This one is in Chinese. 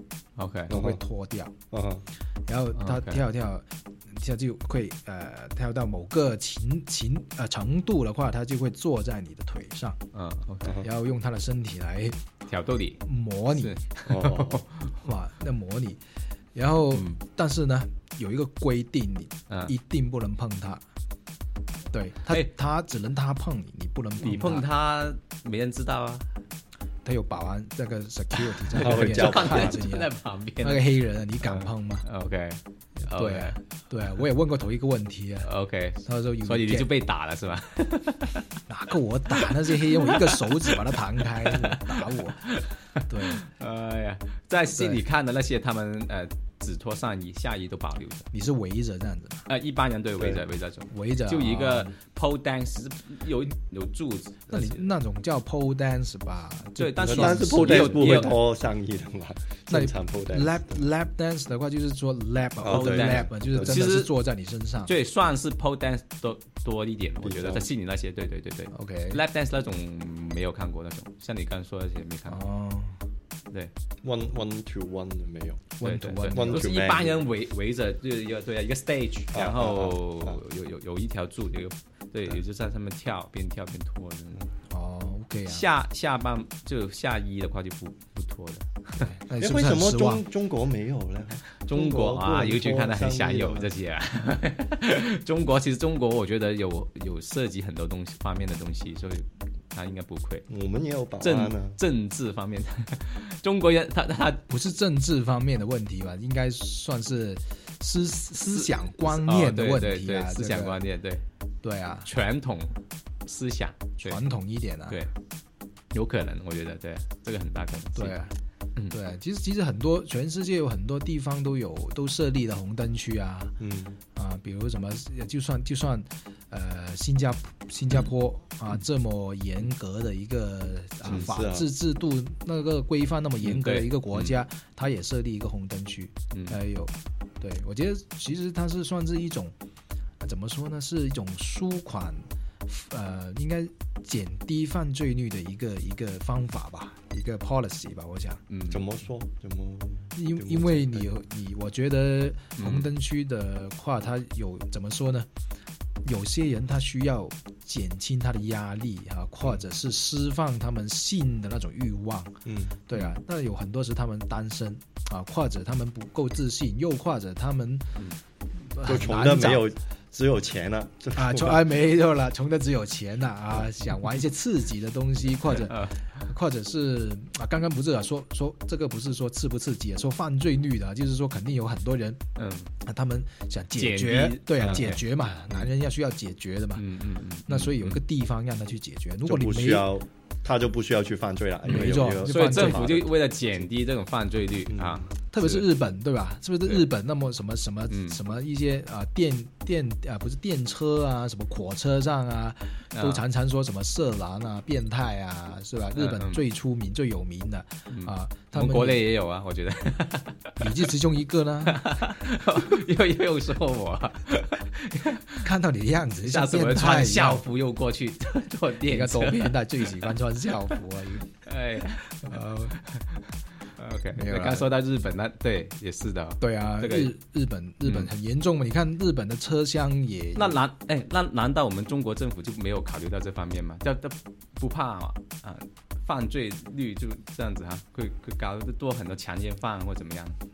，OK，都会脱掉， 啊，然后他 OK 跳跳，他就会呃跳到某个情情呃程度的话，他就会坐在你的腿上，嗯 OK，嗯然后用他的身体来挑逗你，模拟是哦，哇，那模拟，然后、嗯但是呢有一个规定，你嗯，一定不能碰它。对他哎，他只能他碰你，你不能你碰他。他没人知道啊，他有保安，那个 security 在他旁会边叫看人着你就在 啊。旁边 那个黑人啊，你敢碰吗？嗯，OK，对啊，对啊，我也问过同一个问题啊。 ，OK，他说有，所以你就被打了是吧？哪个我打那些黑人，我一个手指把他弹开，打 我。对，哎呀，在戏里看的那些，他们呃只脱上衣，下衣都保留着。你是围着这样子吗，呃，一般人都有围着围着走，围着就一个啊 pole dance 是有有柱子。那你那种叫 pole dance 吧？就对但是但是你 p o 也有 dance 不也会有脱上衣的嘛， 那你正常 p o lap dance， lap dance 的话，就是说 lap 哦 over 对 lap，啊就是真其的实是坐在你身上。对，算是 pole dance 多多一点，我觉得比较在戏里那些，对对对对 OK， ，lap dance 那种没有看过那种，像你刚说的那些没看过，哦对 one one to one 没有，对，one to 对 one，对， one 都 to 是一 man 般人围围着，就是一个对啊一个 stage，啊然后啊啊啊有有有一条柱，有对，也就在上面跳，边跳边脱的那种。哦，OK 嗯啊，下下半就下衣的话就不不脱的。那诶你是不哎为是什很么失望中？中国没有呢？中国啊，不能尤其看得很享有脱上衣这的些、啊。 中国其实中国，我觉得有有涉及很多东西方面的东西，所以他应该不亏。嘛，我们也有保政、安啊，政治方面， 中国人他他不是政治方面的问题吧？应该算是思思想观哦念的对问对题对啊，思想观念对这个对啊，传统思想对传统一点啊，对，有可能我觉得对这个很大可能性。对啊嗯。对啊，其实其实很多全世界有很多地方都有都设立了红灯区啊嗯，啊，比如什么，就算就算呃新加新加坡啊嗯这么严格的一个啊嗯法是啊治制度那个规范那么严格嗯的对一个国家，它也设立一个红灯区，嗯还有，对我觉得其实它是算是一种，呃怎么说呢，是一种舒缓，呃，应该减低犯罪率的一个一个方法吧，一个 policy 吧，我想，嗯，怎么说？怎么？因对我因为你有你，我觉得嗯红灯区的话，它有怎么说呢？有些人他需要减轻他的压力啊，或者是释放他们性的那种欲望，嗯，对啊，那有很多是他们单身啊，或者他们不够自信，又或者他们嗯就很穷难的没找有，只有钱了，就啊，穷啊没有了，穷的只有钱呐啊想玩一些刺激的东 西，或者呃或者是啊，刚刚不是啊，说说这个不是说刺不刺激啊，说犯罪率的啊，就是说肯定有很多人嗯啊，他们想解减决低，对啊，嗯解对决嘛，男人要需要解决的嘛，嗯嗯嗯，那所以有一个地方让他去解决，如就果你不没需要，他就不需要去犯罪了，因为没有错一个就所以犯罪政府就为了减低这种犯罪率嗯啊，特别是是日本，对吧？是不是对日本那么什么什么嗯什么一些啊电电啊不是电车啊，什么火车上啊，都啊常常说什么色狼啊、变态啊，是吧？嗯日本嗯最出名、最有名的嗯啊，我他们们国内也有啊，我觉 得。 你就其中一个呢，又又说我，啊看到你的样子，下像次变我态穿一校样。服又过去坐你电个车多。变态，最喜欢穿校服啊！ 哎呃， ，OK，没有啊啦刚说到日本，那对也是的哦。对啊，这个日日本日本嗯很严重嘛，你看日本的车厢也那难哎，那难道我们中国政府就没有考虑到这方面吗？这这不怕啊、啊犯罪率就这样子啊，会会搞得多很多强奸犯或怎么样